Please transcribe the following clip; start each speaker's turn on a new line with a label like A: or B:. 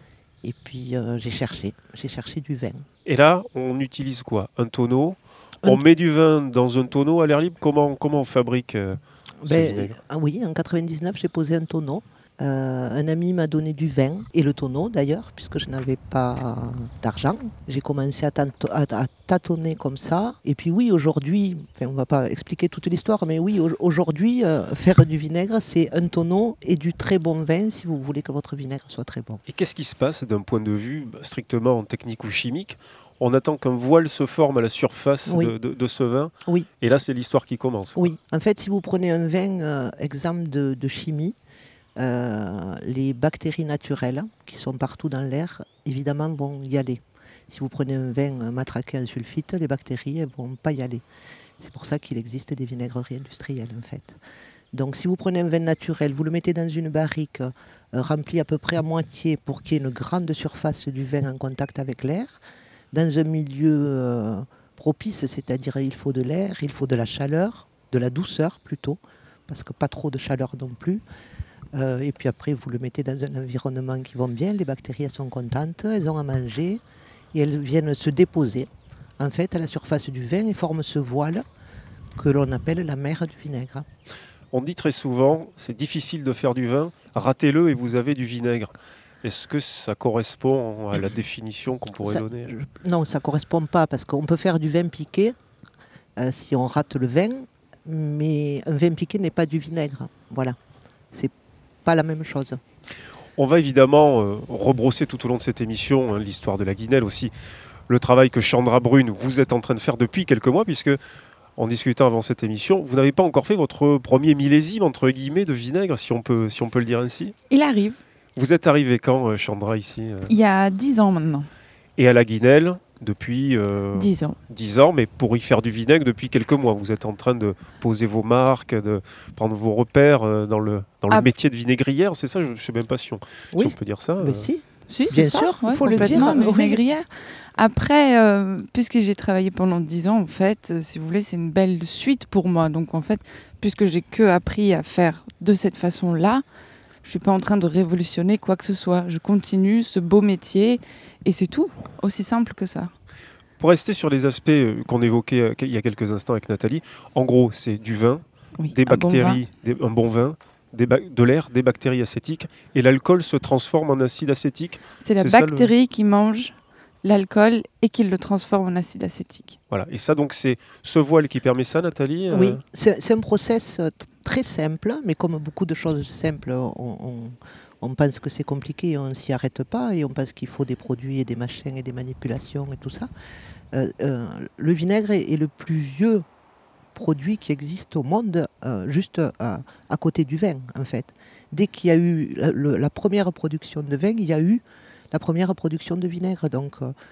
A: et puis euh, j'ai cherché, j'ai cherché du vin.
B: Et là, on utilise quoi? Un tonneau? On met du vin dans un tonneau à l'air libre? Comment, comment on fabrique euh, ce
A: ben, ah Oui, en 99, j'ai posé un tonneau. Euh, un ami m'a donné du vin et le tonneau d'ailleurs, puisque je n'avais pas d'argent. J'ai commencé à, tâtonner comme ça. Et puis oui, aujourd'hui, on ne va pas expliquer toute l'histoire, mais oui, aujourd'hui, euh, faire du vinaigre, c'est un tonneau et du très bon vin si vous voulez que votre vinaigre soit très bon.
B: Et qu'est-ce qui se passe d'un point de vue bah, strictement technique ou chimique? On attend qu'un voile se forme à la surface de, ce vin.
A: Oui.
B: Et là, c'est l'histoire qui commence.
A: Oui. En fait, si vous prenez un vin euh, exemple de chimie, euh, les bactéries naturelles qui sont partout dans l'air, évidemment, vont y aller. Si vous prenez un vin matraqué en sulfite, les bactéries ne vont pas y aller. C'est pour ça qu'il existe des vinaigreries industrielles, en fait. Donc, si vous prenez un vin naturel, vous le mettez dans une barrique euh, remplie à peu près à moitié pour qu'il y ait une grande surface du vin en contact avec l'air, dans un milieu euh, propice, c'est-à-dire il faut de l'air, il faut de la chaleur, de la douceur plutôt, parce que pas trop de chaleur non plus. Euh, et puis après, vous le mettez dans un environnement qui va bien, les bactéries elles sont contentes, elles ont à manger et elles viennent se déposer en fait à la surface du vin et forment ce voile que l'on appelle la mer du vinaigre.
B: On dit très souvent, c'est difficile de faire du vin, ratez-le et vous avez du vinaigre. Est-ce que ça correspond à la définition qu'on pourrait donner?
A: Non, ça ne correspond pas parce qu'on peut faire du vin piqué euh, si on rate le vin, mais un vin piqué n'est pas du vinaigre. Voilà. C'est la même chose.
B: On va évidemment euh, rebrosser tout au long de cette émission hein, l'histoire de la guinelle aussi, le travail que Chandra Brune, vous êtes en train de faire depuis quelques mois, puisque en discutant avant cette émission, vous n'avez pas encore fait votre premier millésime, entre guillemets, de vinaigre, si on peut, si on peut le dire ainsi
C: Il arrive.
B: Vous êtes arrivé quand, euh, Chandra, ici euh
C: Il y a dix ans maintenant.
B: Et à la guinelle depuis 10
C: euh, ans.
B: 10 ans, mais pour y faire du vinaigre depuis quelques mois. Vous êtes en train de poser vos marques, de prendre vos repères euh, dans le, dans le ah. métier de vinaigrière, c'est ça Je ne sais même pas si on, on peut dire ça.
A: Mais euh. si.
C: Si,
A: Bien sûr, il faut le dire.
C: Vinaigrière. Après, puisque j'ai travaillé pendant 10 ans, en fait, si vous voulez, c'est une belle suite pour moi. Donc, en fait, puisque j'ai que appris à faire de cette façon-là, je suis pas en train de révolutionner quoi que ce soit. Je continue ce beau métier et c'est tout, aussi simple que ça.
B: Pour rester sur les aspects euh, qu'on évoquait euh, il y a quelques instants avec Nathalie, en gros, c'est du vin, des bactéries, un bon vin, de l'air, des bactéries acétiques, et l'alcool se transforme en acide acétique.
C: C'est la bactérie qui mange l'alcool et qui le transforme en acide acétique.
B: Voilà, et ça donc c'est ce voile qui permet ça, Nathalie
A: euh Oui, c'est un process très simple, mais comme beaucoup de choses simples, on on pense que c'est compliqué, on ne s'y arrête pas, et on pense qu'il faut des produits et des machines et des manipulations et tout ça. Euh, euh, le vinaigre est, le plus vieux produit qui existe au monde, euh, juste à, côté du vin, en fait. Dès qu'il y a eu la, première production de vin, il y a eu la première production de vinaigre. Donc,